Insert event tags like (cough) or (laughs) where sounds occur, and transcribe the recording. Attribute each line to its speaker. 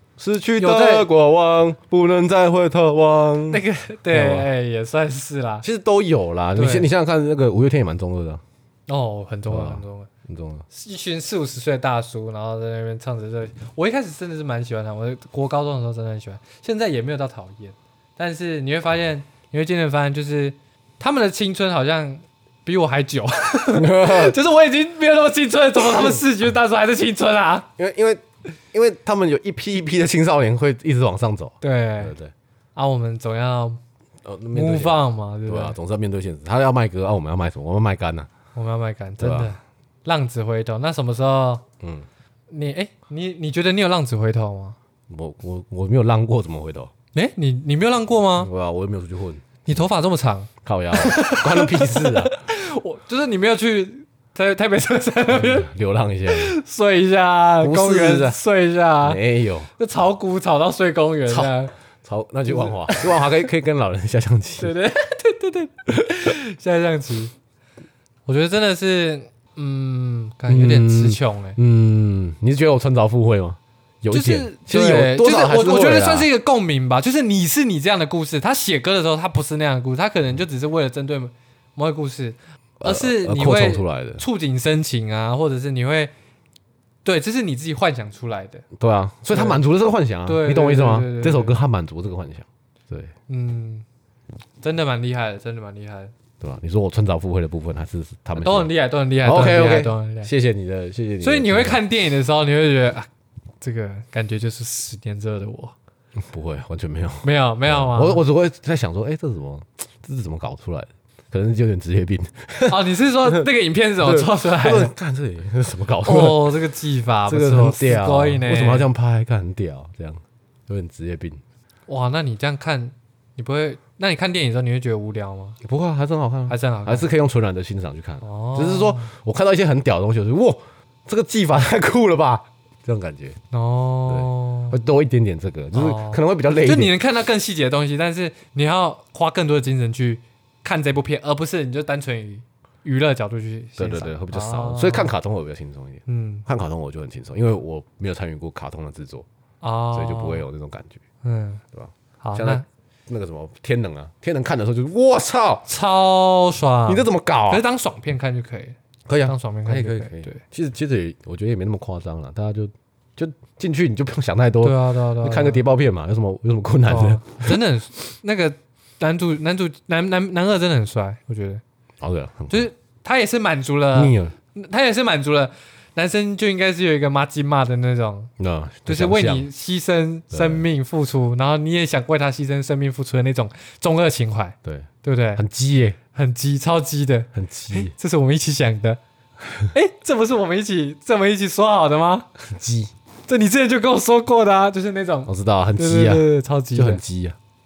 Speaker 1: 失去
Speaker 2: 有在
Speaker 1: 的过往，不能再回头望。
Speaker 2: 那个对，
Speaker 1: 有啊
Speaker 2: 哎、也算是啦。
Speaker 1: 其实都有啦，
Speaker 2: 对
Speaker 1: 你想你想想看，那个五月天也蛮中二的啊、
Speaker 2: 哦，很中
Speaker 1: 对
Speaker 2: 文，
Speaker 1: 啊
Speaker 2: 很中文，
Speaker 1: 你中二。
Speaker 2: 一群四五十岁的大叔，然后在那边唱着这。我一开始真的是蛮喜欢他，我国高中的时候真的很喜欢，现在也没有到讨厌。但是你会发现，你会渐渐发现，就是他们的青春好像比我还
Speaker 1: (laughs)
Speaker 2: 久，就是我已经没有那么青春了，怎么他们四十大叔还是青春啊？
Speaker 1: 因为因为因为他们有一批一批的青少年会一直往上走，对 (laughs)
Speaker 2: 对
Speaker 1: 不，对？
Speaker 2: 啊，我们总要
Speaker 1: 呃，面对
Speaker 2: move
Speaker 1: 现实
Speaker 2: on 嘛，对不
Speaker 1: 对啊
Speaker 2: 对？
Speaker 1: 啊，总是要面对现实。他要卖歌啊，我们要卖什么？我们卖干呐、
Speaker 2: 我们要卖干，真
Speaker 1: 对
Speaker 2: 的
Speaker 1: 啊
Speaker 2: 浪子回头，那什么时候？
Speaker 1: 嗯，
Speaker 2: 你哎、你你觉得你有浪子回头吗？
Speaker 1: 我我我没有浪过，怎么回头？
Speaker 2: 哎、你你没有浪过吗？
Speaker 1: 对啊，我又没有出去混，
Speaker 2: 你头发这么长，
Speaker 1: 靠腰，啊 (laughs) 关了屁事
Speaker 2: (laughs)
Speaker 1: 啊！
Speaker 2: 我就是你没有去台台北车站 (laughs) 那边
Speaker 1: 流浪一下，
Speaker 2: 睡一下啊，
Speaker 1: 不是
Speaker 2: 公园
Speaker 1: 的
Speaker 2: 睡一下啊，
Speaker 1: 没有
Speaker 2: 就炒股炒到睡公园啊
Speaker 1: 炒
Speaker 2: 这样，
Speaker 1: 哎超，那去万华，去万华可以可以跟老人下象
Speaker 2: (laughs)
Speaker 1: 棋
Speaker 2: 对，对对对对，下象棋，我觉得真的是，嗯，感觉有点词穷哎。
Speaker 1: 嗯，你是觉得我穿凿附会吗？有一
Speaker 2: 就是
Speaker 1: 点，其实有
Speaker 2: 对
Speaker 1: 多少还
Speaker 2: 就是我我啊
Speaker 1: 会啊
Speaker 2: 觉得
Speaker 1: 啦
Speaker 2: 算是一个共鸣吧。就是你是你这样的故事，他写歌的时候他不是那样的故事，他可能就只是为了针对某个故事，而是
Speaker 1: 呃
Speaker 2: 你
Speaker 1: 扩充
Speaker 2: 会
Speaker 1: 出来的，
Speaker 2: 触景生情啊，或者是你会对，这是你自己幻想出来的。
Speaker 1: 对啊，所以他
Speaker 2: 对
Speaker 1: 满足了这个幻想啊，
Speaker 2: 对
Speaker 1: 你懂我意思吗
Speaker 2: 对对对？对
Speaker 1: 这首歌他满足这个幻想，对
Speaker 2: 嗯，真的蛮厉害的，真的蛮厉害的，
Speaker 1: 对吧？你说我穿凿附会的部分还是他们
Speaker 2: 都很厉害，都很厉害，都很
Speaker 1: 哦 OK
Speaker 2: 厉害，
Speaker 1: OK，
Speaker 2: 都很厉害。
Speaker 1: 谢谢你的，谢谢你
Speaker 2: 哦
Speaker 1: 的。
Speaker 2: 所以你会看电影的时候，你会觉得啊，这个感觉就是十年之后的我。
Speaker 1: 不会，完全没有。
Speaker 2: 没有，没有啊吗？
Speaker 1: 哦我我只会在想说，哎、这是怎么，这是怎么搞出来的？可能是有点职业病。
Speaker 2: 哦，你是说那个影片是
Speaker 1: (laughs)
Speaker 2: 怎么做出来
Speaker 1: 他
Speaker 2: 的
Speaker 1: 们？看这里这是怎么搞出来的？
Speaker 2: 哦，这个技法
Speaker 1: 这
Speaker 2: 不
Speaker 1: 个
Speaker 2: 错
Speaker 1: 很屌啊，
Speaker 2: 所以呢，
Speaker 1: 为什么要这样拍？看很屌，这样有点职业病。
Speaker 2: 哇，那你这样看，你不会？那你看电影的时候，你会觉得无聊吗？
Speaker 1: 不过、啊、还是很好看啊，
Speaker 2: 还是很好看
Speaker 1: 还是可以用纯然的欣赏去看。啊
Speaker 2: 哦，
Speaker 1: 只是说我看到一些很屌的东西，我就哇，这个技法太酷了吧，这种感觉
Speaker 2: 哦，
Speaker 1: 会多一点点这个，就是
Speaker 2: 哦
Speaker 1: 可能会比较累一
Speaker 2: 就
Speaker 1: 点。
Speaker 2: 你能看到更细节的东西，但是你要花更多的精神去看这部片，而不是你就单纯以娱乐角度去欣
Speaker 1: 对
Speaker 2: 赏
Speaker 1: 对对，会比较少，
Speaker 2: 哦
Speaker 1: 所以看卡通会比较轻松一点。
Speaker 2: 嗯
Speaker 1: 看卡通我就很轻松，因为我没有参与过卡通的制作，
Speaker 2: 哦，
Speaker 1: 所以就不会有那种感觉。
Speaker 2: 嗯，
Speaker 1: 对吧？
Speaker 2: 好，
Speaker 1: 像
Speaker 2: 那
Speaker 1: 那个什么天能啊，天能看的时候就是我操，
Speaker 2: 超爽，
Speaker 1: 你这怎么搞
Speaker 2: 可
Speaker 1: 啊
Speaker 2: 是？当爽片看就可以了，
Speaker 1: 可以啊
Speaker 2: 当，爽片看
Speaker 1: 可以
Speaker 2: 就
Speaker 1: 可以可
Speaker 2: 可
Speaker 1: 以。
Speaker 2: 对
Speaker 1: 对，其实其实也我觉得也没那么夸张了，大家就就进去你就不用想太多
Speaker 2: 对，啊对啊对啊，
Speaker 1: 就看个谍报片嘛，有什么有什么困难
Speaker 2: 哦
Speaker 1: 的？
Speaker 2: 真的很那个男主男主男男男二真的很帅，我觉得
Speaker 1: 哦对啊，
Speaker 2: 就是呃他也是满足了，
Speaker 1: 腻了，
Speaker 2: 他也是满足了男生就应该是有一个妈鸡骂的那种，
Speaker 1: 那
Speaker 2: 就是为
Speaker 1: 啊想象
Speaker 2: 你牺牲生命付出，然后你也想为他牺牲生命付出的那种中二情怀，
Speaker 1: 对，
Speaker 2: 对不对？
Speaker 1: 很鸡耶，
Speaker 2: 很鸡，超鸡的，(laughs)
Speaker 1: 很鸡
Speaker 2: 这是我们一起想
Speaker 1: (laughs)
Speaker 2: 的。哎，这不是我们一起这么一起说好的吗？
Speaker 1: 很鸡，
Speaker 2: 这你之前就跟我说过的啊，就是那种
Speaker 1: 我知道啊很
Speaker 2: 对对
Speaker 1: 鸡
Speaker 2: 对
Speaker 1: 啊，
Speaker 2: 对，超级
Speaker 1: 就很鸡啊，